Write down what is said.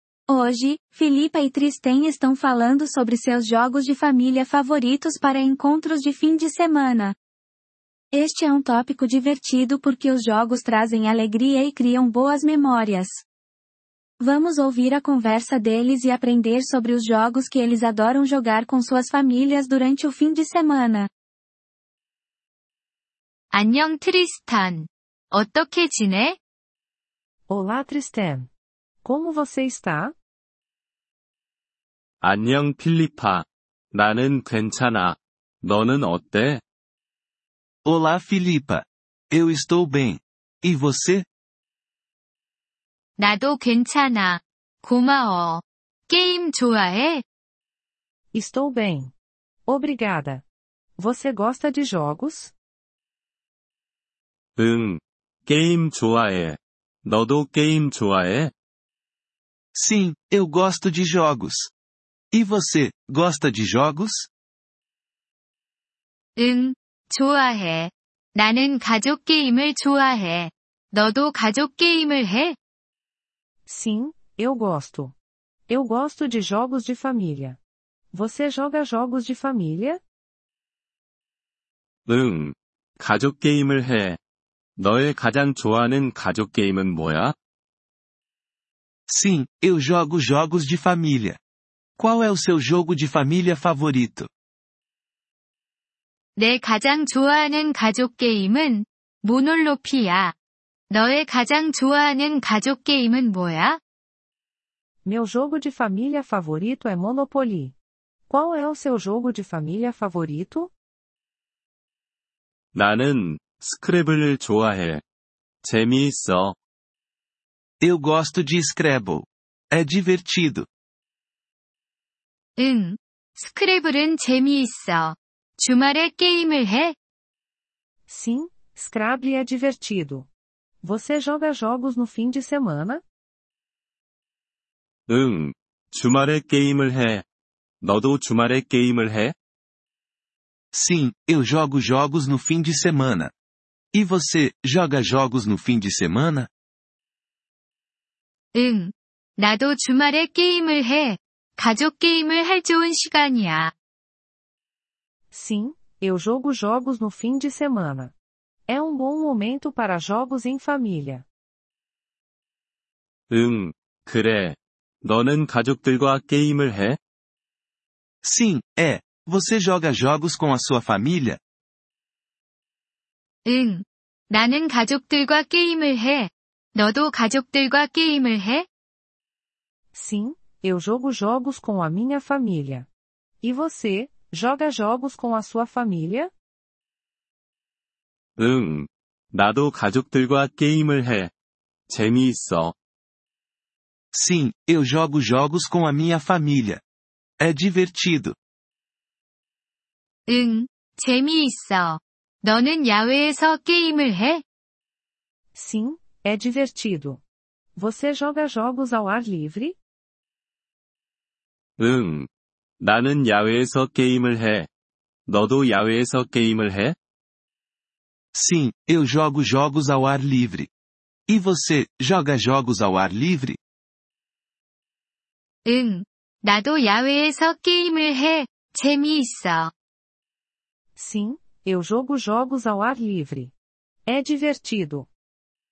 Hoje, Filipa e Tristan estão falando sobre seus jogos de família favoritos para encontros de fim de semana. Este é um tópico divertido porque os jogos trazem alegria e criam boas memórias. Vamos ouvir a conversa deles e aprender sobre os jogos que eles adoram jogar com suas famílias durante o fim de semana. 안녕 트리스탄. 어떻게 지내? Olá, Tristan. Como você está? 안녕, Filipa. 나는 괜찮아. 너는 어때? Olá, Filipa. Eu estou bem. E você? 나도 괜찮아. 고마워. 게임 좋아해? Estou bem. Obrigada. Você gosta de jogos? 응. 게임 좋아해. 너도 게임 좋아해? Sim, eu gosto de jogos. E você, gosta de jogos? 응, 좋아해. 나는 가족 게임을 좋아해. 너도 가족 게임을 해? Sim, eu gosto. Eu gosto de jogos de família. Você joga jogos de família? 응, 가족 게임을 해. 너의 가장 좋아하는 가족 게임은 뭐야? Sim, eu jogo jogos de família. Qual é o seu jogo de família favorito? 내 가장 좋아하는 가족 게임은 모놀로피야. 너의 가장 좋아하는 가족 게임은 뭐야? Meu jogo de família favorito é Monopoly. Qual é o seu jogo de família favorito? 나는 스크랩을 좋아해. 재미있어. Eu gosto de Scrabble. É divertido. 응. Scrabble은 재미있어. 주말에 게임을 해? Sim, Scrabble é divertido. Você joga jogos no fim de semana? 응. 주말에 게임을 해. 너도 주말에 게임을 해? Sim, eu jogo jogos no fim de semana. E você, joga jogos no fim de semana? 응. 나도 주말에 게임을 해. 가족 게임을 할 좋은 시간이야. Sim, eu jogo jogos no fim de semana. É um bom momento para jogos em família. 응, 그래. 너는 가족들과 게임을 해? Sim, é. Você joga jogos com a sua família? 응. 나는 가족들과 게임을 해. 너도 가족들과 게임을 해? Sim, eu jogo jogos com a minha família. E você, joga jogos com a sua família? 응. 나도 가족들과 게임을 해. 재미있어. Sim, eu jogo jogos com a minha família. É divertido. 응. 재미있어. 너는 야외에서 게임을 해? Sim, é divertido. Você joga jogos ao ar livre? 응. 나는 야외에서 게임을 해. 너도 야외에서 게임을 해? Sim, eu jogo jogos ao ar livre. E você, joga jogos ao ar livre? 응. 나도 야외에서 게임을 해. 재미있어. Sim, eu jogo jogos ao ar livre. É divertido.